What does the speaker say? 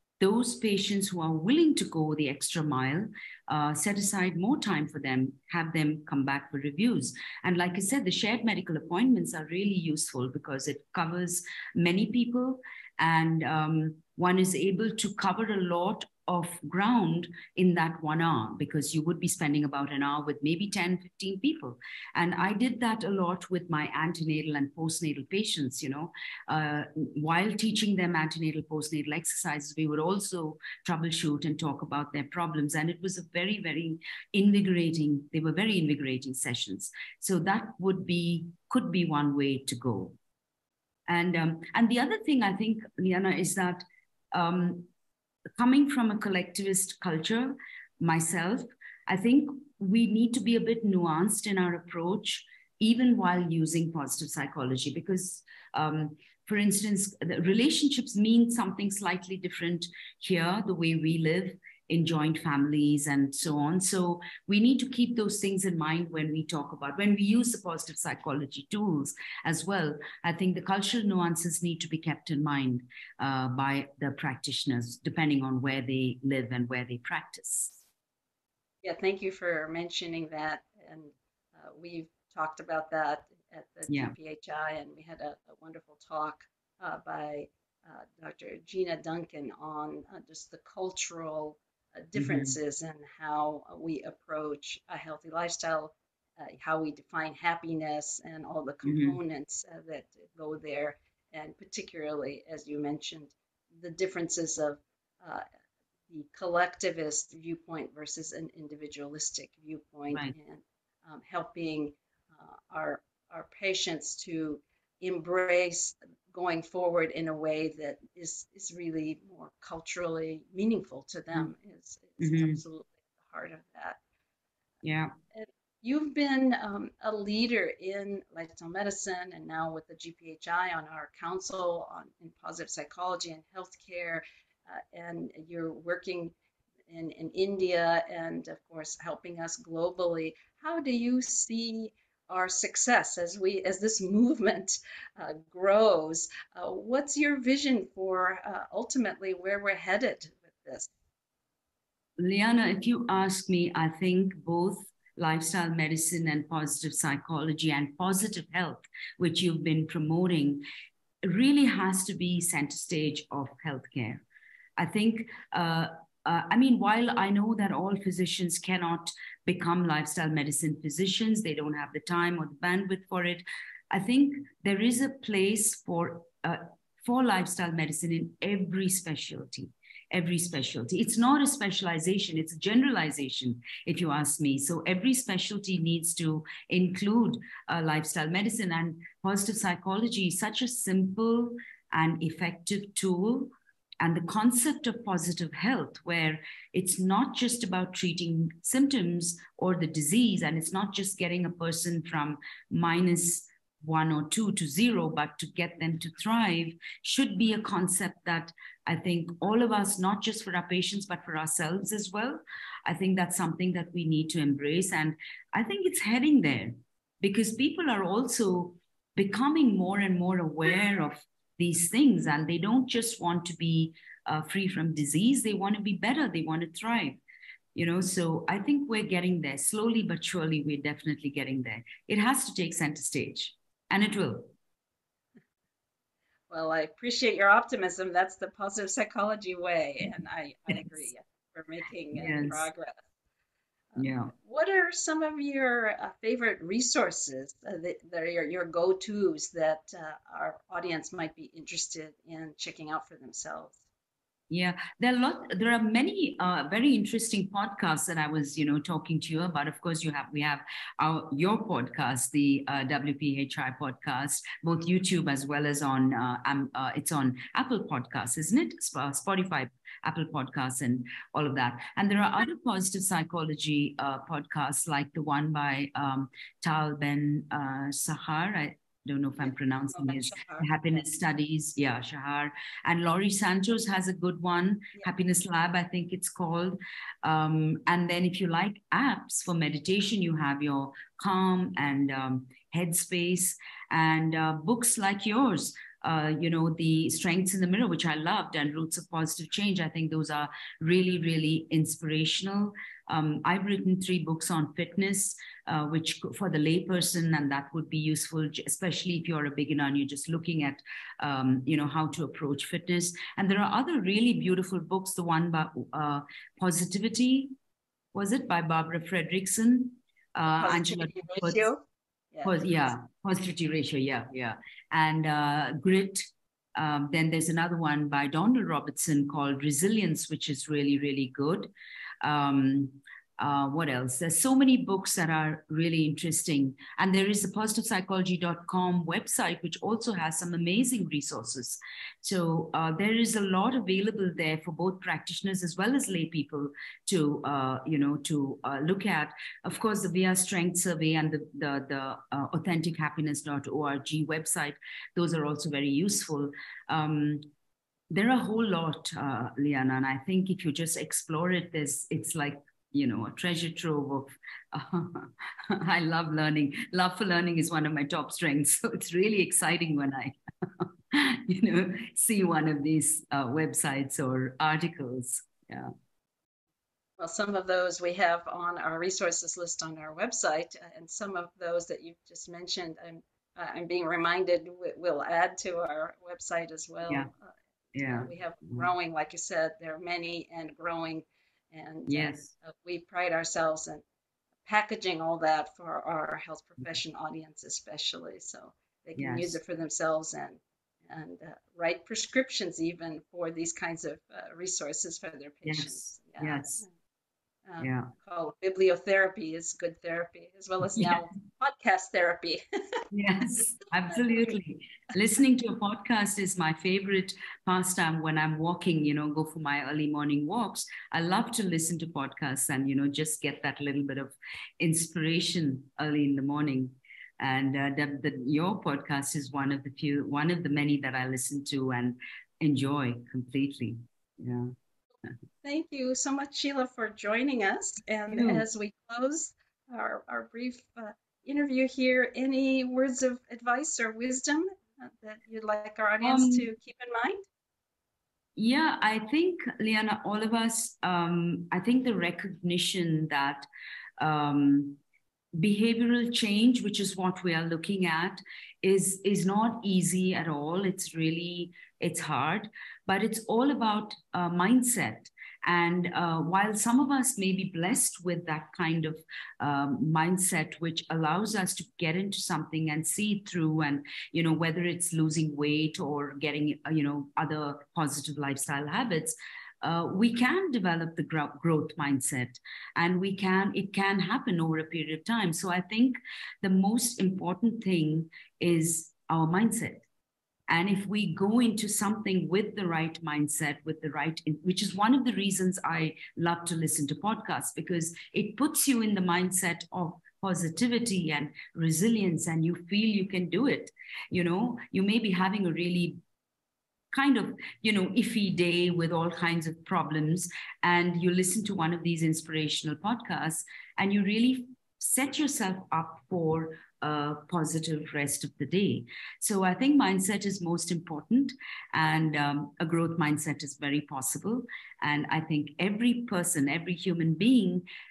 those patients who are willing to go the extra mile, uh, set aside more time for them, have them come back for reviews. And like I said, the shared medical appointments are really useful because it covers many people and um, one is able to cover a lot of ground in that one hour because you would be spending about an hour with maybe 10 15 people. And i did that a lot with my antenatal and postnatal patients you know. Uh, while teaching them antenatal postnatal exercises we would also troubleshoot and talk about their problems. And it was a very very invigorating they were very invigorating sessions. So that would be could be one way to go. And um, and the other thing i think liana is that um, coming from a collectivist culture, myself, I think we need to be a bit nuanced in our approach, even while using positive psychology, because, um, for instance, relationships mean something slightly different here, the way we live in joint families and so on. So we need to keep those things in mind when we talk about, when we use the positive psychology tools as well. I think the cultural nuances need to be kept in mind uh, by the practitioners, depending on where they live and where they practice. Yeah, thank you for mentioning that. And uh, we've talked about that at the yeah. And we had a, a wonderful talk uh, by uh, Dr. Gina Duncan on uh, just the cultural. Differences mm-hmm. in how we approach a healthy lifestyle, uh, how we define happiness, and all the mm-hmm. components mm-hmm. that go there. And particularly, as you mentioned, the differences of uh, the collectivist viewpoint versus an individualistic viewpoint, right. and um, helping uh, our our patients to embrace going forward in a way that is is really more culturally meaningful to them mm-hmm. is, is mm-hmm. absolutely the heart of that. Yeah. And you've been um, a leader in lifestyle medicine and now with the GPHI on our council on in positive psychology and healthcare, uh, and you're working in, in India and of course helping us globally. How do you see our success as we as this movement uh, grows. Uh, what's your vision for uh, ultimately where we're headed with this? Liana, if you ask me, I think both lifestyle medicine and positive psychology and positive health, which you've been promoting, really has to be center stage of healthcare. I think uh, uh, I mean, while I know that all physicians cannot become lifestyle medicine physicians, they don't have the time or the bandwidth for it. I think there is a place for uh, for lifestyle medicine in every specialty every specialty. It's not a specialization, it's a generalization, if you ask me. So every specialty needs to include uh, lifestyle medicine and positive psychology, is such a simple and effective tool and the concept of positive health, where it's not just about treating symptoms or the disease, and it's not just getting a person from minus one or two to zero, but to get them to thrive, should be a concept that I think all of us, not just for our patients, but for ourselves as well, I think that's something that we need to embrace. And I think it's heading there because people are also becoming more and more aware of these things. And they don't just want to be uh, free from disease. They want to be better. They want to thrive. You know so i think we're getting there. Slowly but surely we're definitely getting there. It has to take center stage and it will. Well i appreciate your optimism. That's the positive psychology way and i, I agree we're making yes. progress yeah. What are some of your uh, favorite resources uh, that, that, are your, your go tos that uh, our audience might be interested in checking out for themselves? Yeah, there are lot. There are many uh, very interesting podcasts that I was, you know, talking to you about. Of course, you have we have our your podcast, the uh, WPHI podcast, both YouTube as well as on uh, um, uh, it's on Apple Podcasts, isn't it? Spotify, Apple Podcasts, and all of that. And there are other positive psychology uh, podcasts like the one by um, Tal Ben uh, Sahar. I, don't know if I'm pronouncing his happiness studies. Yeah, Shahar. And Laurie Santos has a good one, yeah. Happiness Lab, I think it's called. Um, and then if you like apps for meditation, you have your Calm and um, Headspace and uh, books like yours. Uh, you know, the strengths in the mirror, which I loved, and roots of positive change. I think those are really, really inspirational. Um, I've written three books on fitness, uh, which for the layperson, and that would be useful, especially if you're a beginner and you're just looking at, um, you know, how to approach fitness. And there are other really beautiful books. The one by uh, Positivity, was it by Barbara Fredrickson? Uh, Angela Yeah. yeah, positivity ratio. Yeah, yeah, and uh, grit. Um, then there's another one by Donald Robertson called Resilience, which is really, really good. Um, uh, what else? There's so many books that are really interesting. And there is the positivepsychology.com website, which also has some amazing resources. So uh, there is a lot available there for both practitioners as well as lay people to, uh, you know, to uh, look at. Of course, the VIA Strength Survey and the, the, the uh, AuthenticHappiness.org website, those are also very useful. Um, there are a whole lot, Liana, and I think if you just explore it, there's it's like you know a treasure trove of uh, i love learning. Love for learning is one of my top strengths. So it's really exciting when i you know see one of these uh, websites or articles. Yeah. Well some of those we have on our resources list on our website uh, and some of those that you've just mentioned i'm uh, i'm being reminded we'll add to our website as well. Yeah. Uh, yeah. we have mm-hmm. growing like you said there are many and growing and uh, yes, uh, we pride ourselves in packaging all that for our health profession audience, especially, so they can yes. use it for themselves and and uh, write prescriptions even for these kinds of uh, resources for their patients. Yes. Yeah. yes um, yeah. called bibliotherapy is good therapy, as well as now podcast therapy. yes, absolutely. Listening to a podcast is my favorite pastime when I'm walking, you know, go for my early morning walks. I love to listen to podcasts and, you know, just get that little bit of inspiration early in the morning. And uh, the, the, your podcast is one of the few, one of the many that I listen to and enjoy completely. Yeah. Thank you so much, Sheela, for joining us. And as we close our, our brief uh, interview here, any words of advice or wisdom that you'd like our audience um, to keep in mind? Yeah, I think, Liana, all of us, um, I think the recognition that um, behavioral change, which is what we are looking at, is, is not easy at all. It's really, it's hard, but it's all about uh, mindset. And uh, while some of us may be blessed with that kind of um, mindset, which allows us to get into something and see through, and you know whether it's losing weight or getting uh, you know other positive lifestyle habits, uh, we can develop the growth mindset and we can it can happen over a period of time. So i think the most important thing is our mindset and if we go into something with the right mindset, with the right, which is one of the reasons I love to listen to podcasts, because it puts you in the mindset of positivity and resilience, and you feel you can do it. You know, you may be having a really kind of you know iffy day with all kinds of problems and you listen to one of these inspirational podcasts and you really set yourself up for a positive rest of the day. So I think mindset is most important, and um, a growth mindset is very possible. And I think every person, every human being,